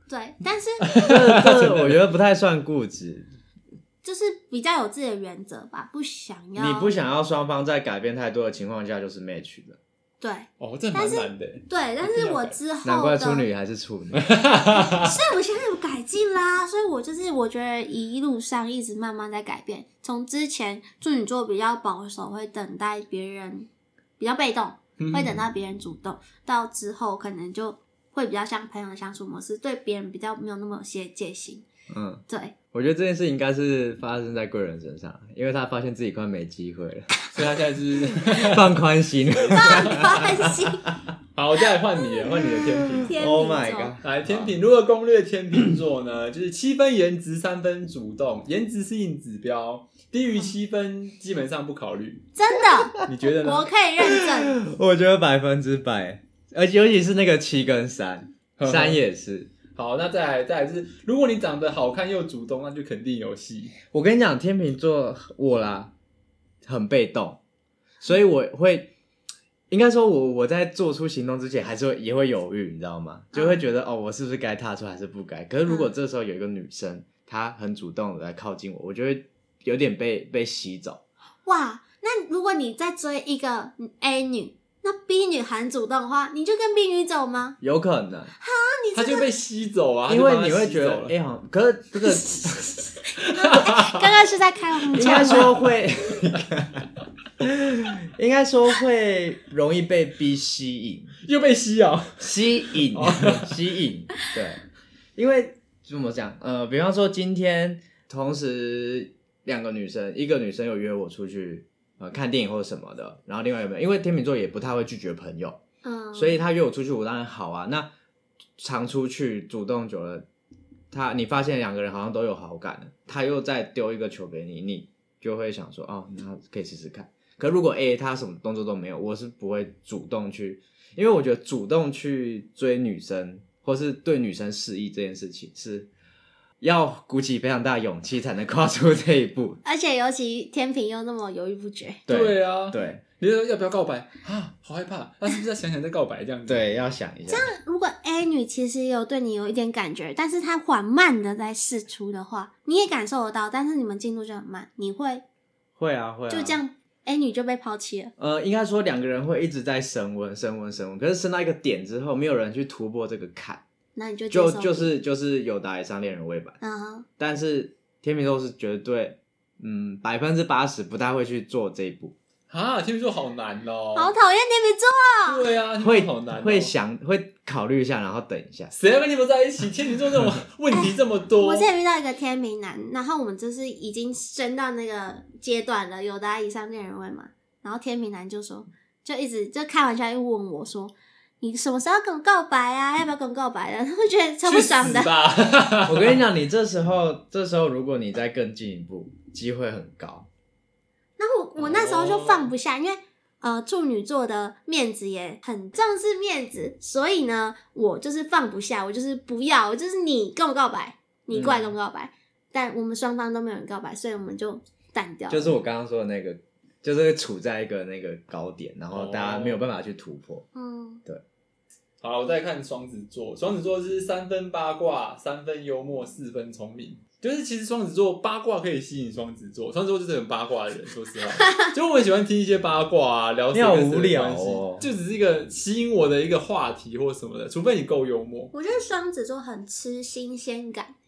对，但是。这我觉得不太算固执，就是比较有自己的原则吧，不想要你不想要双方在改变太多的情况下就是 match 的，对哦，这蛮难的。对，但是我之后的难怪处女还是处女。是我现在有改进啦，所以我就是我觉得一路上一直慢慢在改变，从之前处女座比较保守，会等待别人比较被动，嗯会等到别人主动，到之后可能就会比较像朋友的相处模式，对别人比较没有那么有些戒心，嗯， 对，我觉得这件事应该是发生在贵人身上，因为他发现自己快没机会了，所以他现在是放宽心。关心好，再来换你了，换你的天平。天秤 Oh my 座 god！来，天平如何攻略天秤座呢？ 就是七分颜值，三分主动。颜值是硬指标，低于七分基本上不考虑。真的，你觉得我 呢？可以认证，我觉得百分之百，而且尤其是那个七跟三，三也是。好，那再来，再来就是，如果你长得好看又主动，那就肯定有 戏。我跟你讲，天秤座我啦很被动，所以我会应该说我我在做出行动之前，还是会也会犹豫，你知道吗？嗯就会觉得哦，我是不是该踏出还是不该？可是如果这时候有一个女生，她很主动的来靠近我，我就会有点被被吸走。哇，那如果你在追一个 A 女，那 B 女喊主动的话，你就跟 B 女走 吗？有可能，他就被吸走啊，因为你他就被会他吸觉走得，了哎、好像，可是 这个刚刚是在开玩应笑该，说会， 应该说会容易被 B 吸引，又被吸啊，吸引，吸引，对，因为怎么讲？呃，比方说今天同时两个女生，一个女生有约我出去。呃，看电影或者什么的，然后另外有没有？因为天秤座也不太会拒绝朋友，嗯，所以他约我出去，我当然好啊。那常出去主动久了，他你发现两个人好像都有好感了，他又再丢一个球给你，你就会想说哦，那可以试试看。可如果 A 他什么动作都没有，我是不会主动去，因为我觉得主动去追女生或是对女生示意这件事情是要鼓起非常大的勇气才能跨出这一步。而且尤其天平又那么犹豫不决， 对啊，对你说要不要告白啊？好害怕，那是不是要想想再告白这样子？，对，要想一下。如果 A 女其实有对你有一点感觉，但是她缓慢的在试出的话，你也感受得到，但是你们进度就很慢，你会会啊，会啊。就这样、A 女就被抛弃了。呃，应该说两个人会一直在升温、升温、升温，可是升到一个点之后，没有人去突破这个坎，那你就接就受就是就是有达以上恋人未满。嗯哼但是天秤座是绝对，嗯，百分之八十不太会去做这一步，啊，天秤座好难哦，好讨厌天秤座，对啊，天 会秤座好难哦，会想会考虑一下，然后等 一下。谁要跟你们在一起？天秤座 这种问题这么多，我之前遇到一个天秤男，然后我们就是已经升到那个阶段了，有达以上恋人未满，然后天秤男就说，就一直就开玩笑，又问我说，你什么时候要跟我告白啊？要不要跟我告白啊？我觉得超不去死爽的。吧，我跟你讲，你这时候这时候如果你再更进一步，机会很高。然后我我那时候就放不下，因为呃处女座的面子也很重视面子，所以呢，我就是放不下，我就是不要，我就是你跟我告白，你过来跟我告白，但我们双方都没有人告白，所以我们就淡掉了。就是我刚刚说的那个，就是处在一个那个高点，然后大家没有办法去突破。嗯，好了，我再看双子座。双子座是三分八卦，三分幽默，四分聪明。就是其实双子座八卦可以吸引双子座，双子座就是很八卦的人。说实话，就我很喜欢听一些八卦啊，聊你谁好跟谁无的聊关系，哦就只是一个吸引我的一个话题或什么的。除非你够幽默，我觉得双子座很吃新鲜感，